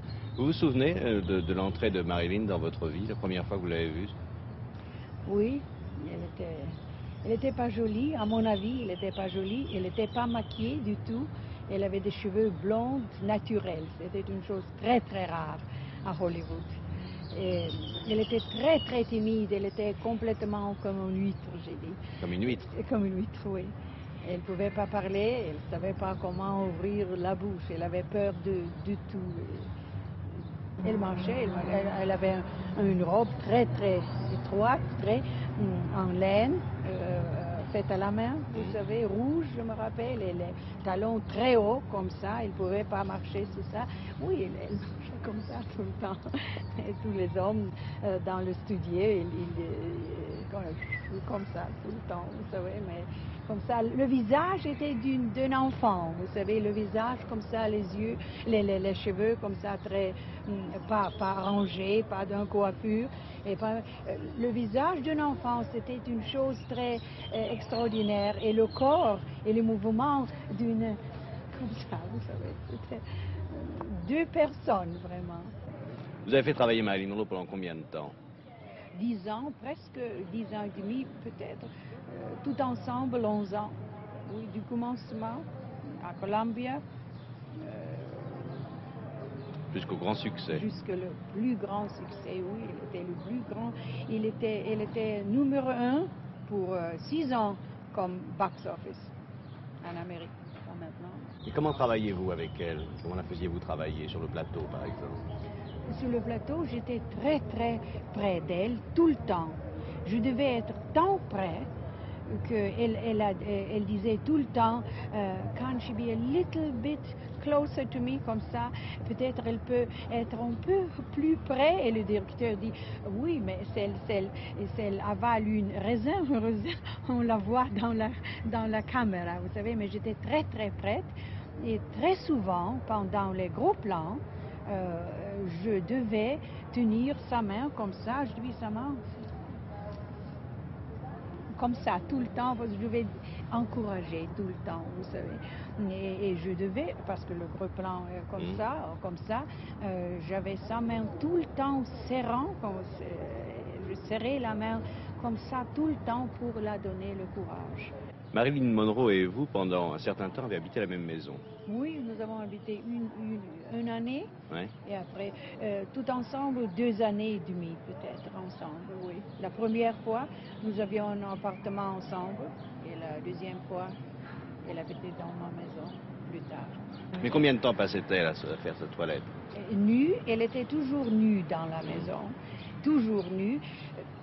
Vous vous souvenez euh, de, de l'entrée de Marilyn dans votre vie, la première fois que vous l'avez vue? Oui, elle était, elle n'était pas jolie, à mon avis, elle n'était pas jolie, elle n'était pas maquillée du tout. Elle avait des cheveux blondes naturels. C'était une chose très très rare à Hollywood. Et elle était très très timide, elle était complètement comme une huître, j'ai dit. Comme une huître Comme une huître, oui. Elle ne pouvait pas parler, elle ne savait pas comment ouvrir la bouche, elle avait peur de, du tout. Elle marchait, elle, avait un- une robe très très étroite, très hum, en laine, euh, faite à la main, vous savez, rouge, je me rappelle, et les talons très hauts comme ça, elle ne pouvait pas marcher sur ça. Oui, elle, elle marchait comme ça tout le temps. Et tous les hommes euh, dans le studio, ils, ils, euh, comme- comme ça tout le temps, vous savez, mais comme ça, le visage était d'une- d'un enfant, vous savez, le visage comme ça, les yeux, les, les- les cheveux comme ça, très, hum, pas, pas rangés, pas d'un coiffure, et pas, euh, le visage d'un enfant, c'était une chose très euh, extraordinaire, et le corps et les mouvements d'une, comme ça, vous savez, c'était euh, deux personnes vraiment. Vous avez fait travailler Marilyn Monroe pendant combien de temps? Dix ans, presque dix ans et demi peut-être, tout ensemble onze ans. Oui, du commencement à Columbia Jusqu'au grand succès. jusque le plus grand succès. Oui, il était le plus grand. Il était, il était numéro un pour euh, six ans comme box office en Amérique. Pas maintenant. Et comment travailliez-vous avec elle? Comment la faisiez-vous travailler sur le plateau, par exemple? Sur le plateau, j'étais très très près d'elle tout le temps. Je devais être tant près qu'elle elle disait tout le temps, euh, she be a little bit closer to me, comme ça, peut-être elle peut être un peu plus près. Et le directeur dit, oui, mais si elle, si elle- si elle avale une raisin, raisin, on la voit dans la, dans la caméra, vous savez, mais j'étais très très prête. Et très souvent, pendant les gros plans, euh, je devais tenir sa main comme ça, je dis sa main comme ça tout le temps, je devais encourager tout le temps, vous savez. Et, et je devais, parce que le gros plan euh, comme Mhm. ça, comme ça, euh, j'avais sa main tout le temps serrant, comme, euh, je serrais la main comme ça tout le temps pour la donner le courage. Marilyn Monroe et vous, pendant un certain temps, avez habité la même maison. Oui, nous avons habité une, une, une année Ouais. et après, euh, tout ensemble, deux années et demie peut-être ensemble, oui. La première fois, nous avions un appartement ensemble et la deuxième fois, elle habitait dans ma maison plus tard. Mais combien de temps passait-elle à, faire sa toilette? Euh, Nue, elle était toujours nue dans la maison, toujours nue.